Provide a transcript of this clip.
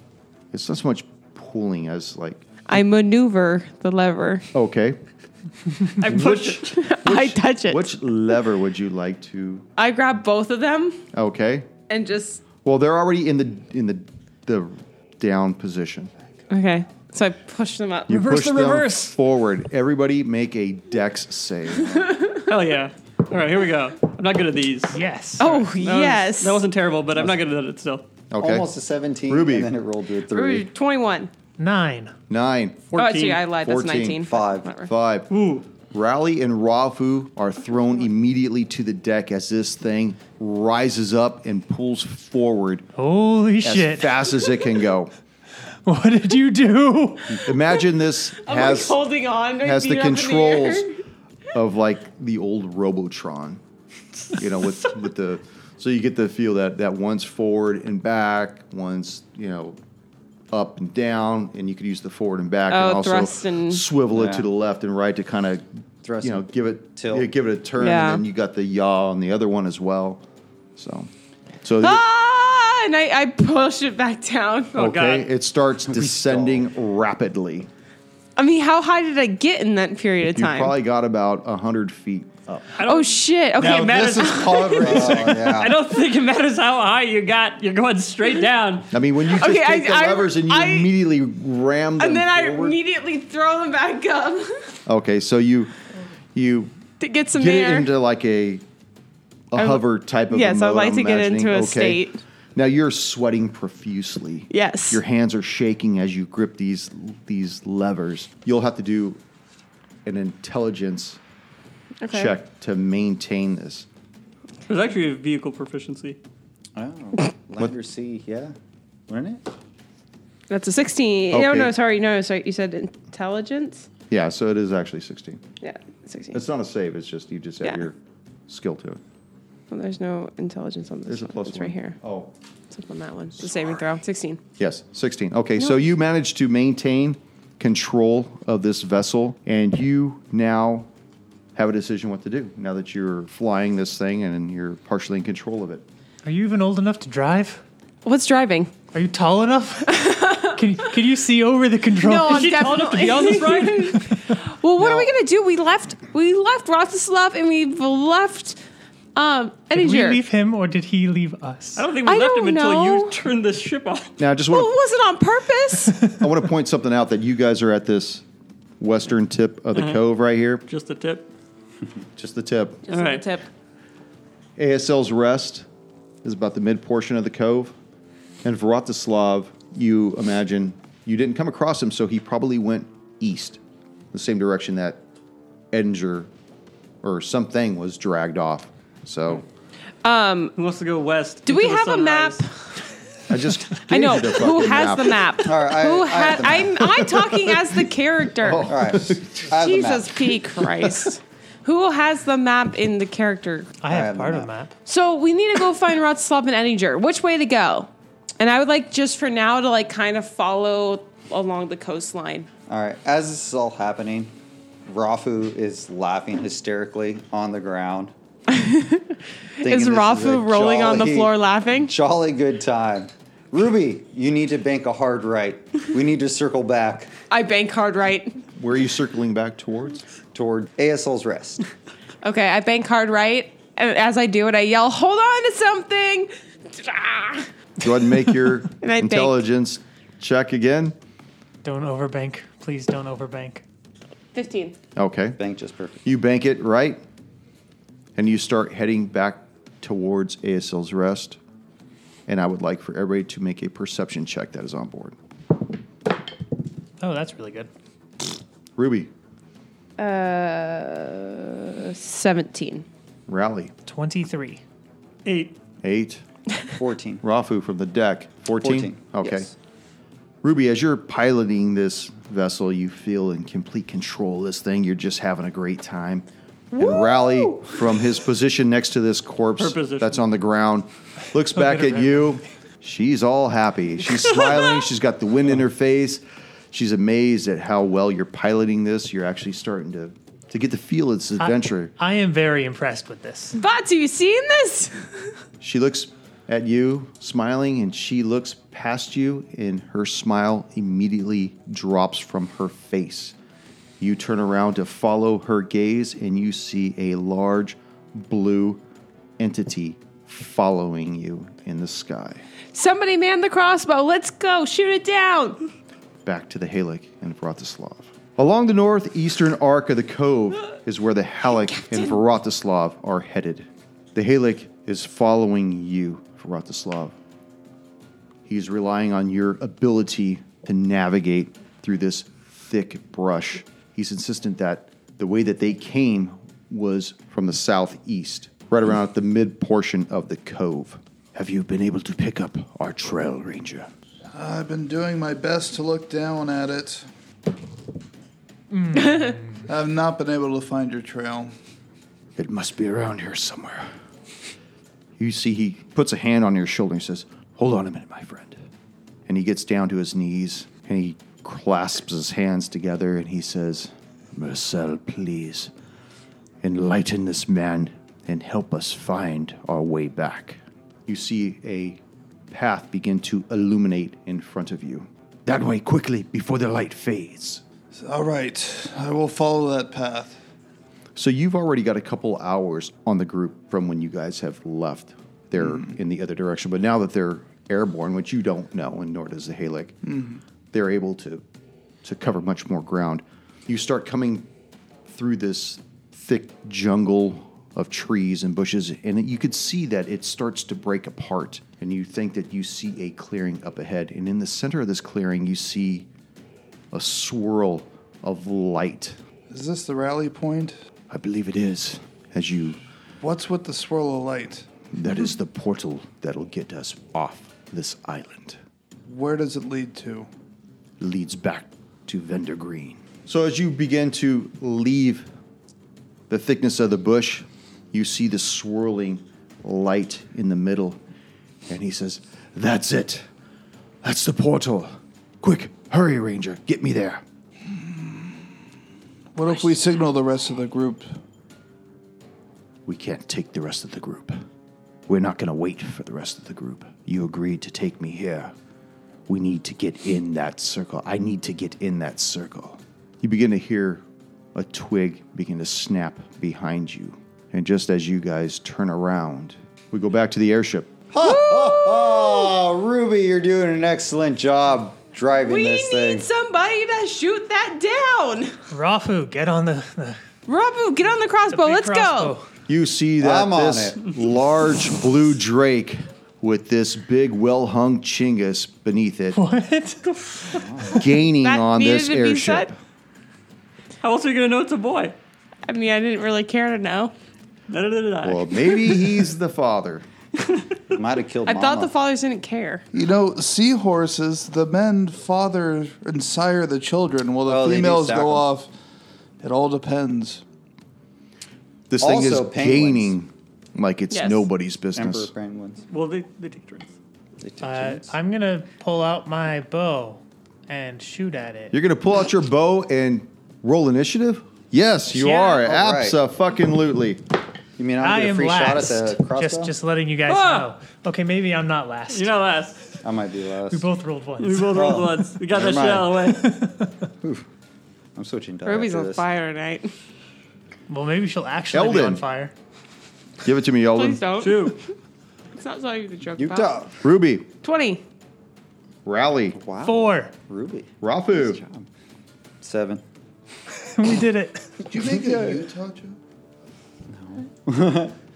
it's not so much pulling as like I maneuver the lever. okay. I push. it. I touch it. Which lever would you like to? I grab both of them Okay. and just Well, they're already in the in the the down position. okay. So I push them up. You Reverse push the them reverse. forward. Everybody make a dex save. Hell yeah! All right, here we go. I'm not good at these. Yes. oh That was- yes. that wasn't terrible, but I'm not good at it still. Okay. Almost a 17, Ruby. and then it rolled to a 3. Ooh, twenty-one. Nine. Nine. Oh, 14. actually, I lied. That's 14, nineteen. five, Whatever. Five. Ooh, Rowley and Rafu are thrown immediately to the deck as this thing rises up and pulls forward Holy as shit. fast as it can go. What did you do? Imagine this I'm has, like holding on. my has the feet up in air. controls of like the old Robotron, you know, with, with the. So you get the feel that, that one's forward and back, one's, you know, up and down, and you could use the forward and back Oh, and also thrust and- swivel it Yeah. to the left and right to kind of Thrust you know and give it tilt. yeah, give it a turn, Yeah. and then you got the yaw on the other one as well. So, Oh, so the- Ah! And I, I push it back down. okay, God. it starts descending rapidly. I mean, how high did I get in that period of You time? probably got about hundred feet up. I don't, oh shit. Okay. Now ma- matters- This is pod Oh, racing. I yeah. don't think it matters how high you got. You're going straight down. I mean, when you just Okay, I- take the I- levers and you I- immediately ram them and then I forward. immediately throw them back up okay, so you you to get some get air. it into like a a I- hover type of. Yes, i I'd like to get into a state. Now you're sweating profusely. yes. Your hands are shaking as you grip these these levers. You'll have to do an intelligence Okay. check to maintain this. There's actually a vehicle proficiency. Oh, letter C, yeah. Wouldn't it? That's a 16. No, Okay. no, sorry. No, sorry. You said intelligence? Yeah, so it is actually 16. Yeah, 16. It's not a save, it's just you just add Yeah. your skill to it. Well, there's no intelligence on this There's a one. plus it's one. right here. Oh. Except on that one. The saving throw. 16. Yes, 16. Okay, so you managed to maintain control of this vessel, and you now have a decision what to do now that you're flying this thing and you're partially in control of it. Are you even old enough to drive? What's driving? Are you tall enough? can, can you see over the control? I'm She tall enough to be on this ride? well, what are we gonna do? We left. We left Rostislav and we left um, Did we Edinger. leave him or did he leave us? I don't think we I left him don't until know. you turned this ship on. Now, I just well, want to was it on purpose? I want to point something out that you guys are at this western tip of the cove right here. Just a tip. Just the tip. Just a Alright. tip. ASL's rest is about the mid portion of the cove. And Vratislav, you imagine you didn't come across him, so he probably went east, the same direction that Edinger or something was dragged off. So Who wants to go west? Do we have a map? I just I gave know you the who fucking has the map. All right, I- Who I have the map. I'm I'm talking as the character. All right. I have the map. Jesus P. Christ. Who has the map in the character? I have, I have part a of the map. So we need to go find Rotislav and Edinger. Which way to go? And I would like just for now to like kind of follow along the coastline. All right. As this is all happening, Rafu is laughing hysterically on the ground. Is Rafu rolling on the floor laughing? laughing? Jolly good time. Ruby, you need to bank a hard right. We need to circle back I bank hard right. Where are you circling back towards? toward ASL's rest. Okay, I bank hard right. And as I do it, I yell, hold on to something. Ah. Go ahead and make your And I think- intelligence check again. Don't overbank. Please don't overbank. 15. Okay. Bank just perfect. You bank it, right? And you start heading back towards ASL's rest. And I would like for everybody to make a perception check that is on board. Oh, that's really good. Ruby, Uh, 17. Rally, 23. Eight. eight. 14. Rafu from the deck, 14. 14. Okay. Yes. Ruby, as you're piloting this vessel, you feel in complete control of this thing. You're just having a great time. And Rally, from his position next to this Her corpse position. that's on the ground, looks back at at her. you. She's all happy. She's smiling. She's got the wind in her face. She's amazed at how well you're piloting this. You're actually starting to, to get to feel its adventure. I am very impressed with this. Batu, you seen this? She looks at you, smiling, and she looks past you, and her smile immediately drops from her face. You turn around to follow her gaze, and you see a large blue entity following you in the sky. Somebody man the crossbow. Let's go. Shoot it down. back to the Halik and Vratislav. Along the northeastern arc of the cove is where the Halik and Vratislav are headed. The Halik is following you, Vratislav. He's relying on your ability to navigate through this thick brush. He's insistent that the way that they came was from the southeast, right around at the mid portion of the cove. Have you been able to pick up our trail, Ranger? I've been doing my best to look down at it. I've not been able to find your trail. It must be around here somewhere. You see, he puts a hand on your shoulder and says, Hold on a minute, my friend. And he gets down to his knees and he clasps his hands together and he says, Marcel, please enlighten this man and help us find our way back. You see a path begin to illuminate in front of you. That way, quickly, before the light fades. All right, I will follow that path. So you've already got a couple hours on the group from when you guys have left. They're in the other direction, but now that they're airborne, which you don't know, and nor does the Halic, they're able to to cover much more ground. You start coming through this thick jungle of trees and bushes, and you could see that it starts to break apart. And you think that you see a clearing up ahead, and in the center of this clearing, you see a swirl of light. Is this the rally point? I believe it is. As you, What's with the swirl of light? that is the portal that'll get us off this island. Where does it lead to? Leads back to Vendor Green. So as you begin to leave the thickness of the bush, you see the swirling light in the middle. And he says, That's it. That's the portal. Quick, hurry, Ranger. Get me there. What if we signal the rest of the group? We can't take the rest of the group. We're not going to wait for the rest of the group. You agreed to take me here. We need to get in that circle. I need to get in that circle. You begin to hear a twig begin to snap behind you. And just as you guys turn around, we go back to the airship. Oh, Ruby, you're doing an excellent job driving We this need thing. somebody to shoot that down. Rafu, get on the, the, Rabu, get on the crossbow. big Let's crossbow. go. You see that I'm on this large blue drake with this big, well hung chingus beneath it What? gaining That on needed this to be airship. said. How else are you gonna know it's a boy? I mean, I didn't really care to know. Da-da-da-da. Well, maybe he's the father. Might have killed I thought Mama. the fathers didn't care. You know, seahorses, the men father and sire the children while the Oh, Well, they do females sack go 'em. off. It all depends. This thing is Also penguins. gaining like it's Yes. nobody's Emperor business. penguins. Well, they, they take turns. They take Uh, turns. I'm gonna pull out my bow and shoot at it. You're gonna pull out your bow and roll initiative? Yes, you Yeah. are. All right. Absa fucking lootly. you mean I'll I get a am free last. shot at the crossbow? just, just letting you guys Ah! know. Okay, maybe I'm not last. You're not last. I might be last. we both rolled We once. rolled Oh. rolled once. We got that shit Never out of the way. I'm switching to Ruby's on this. fire tonight. Well, maybe she'll actually be Elden. on fire. Give it to me, Please Eldon. don't. Two. It's not something you can joke You about. talk. Ruby, Twenty. Rally, Wow. Four. Ruby. Nice Rafu. job. Seven. we did it. Did you make it a Utah joke?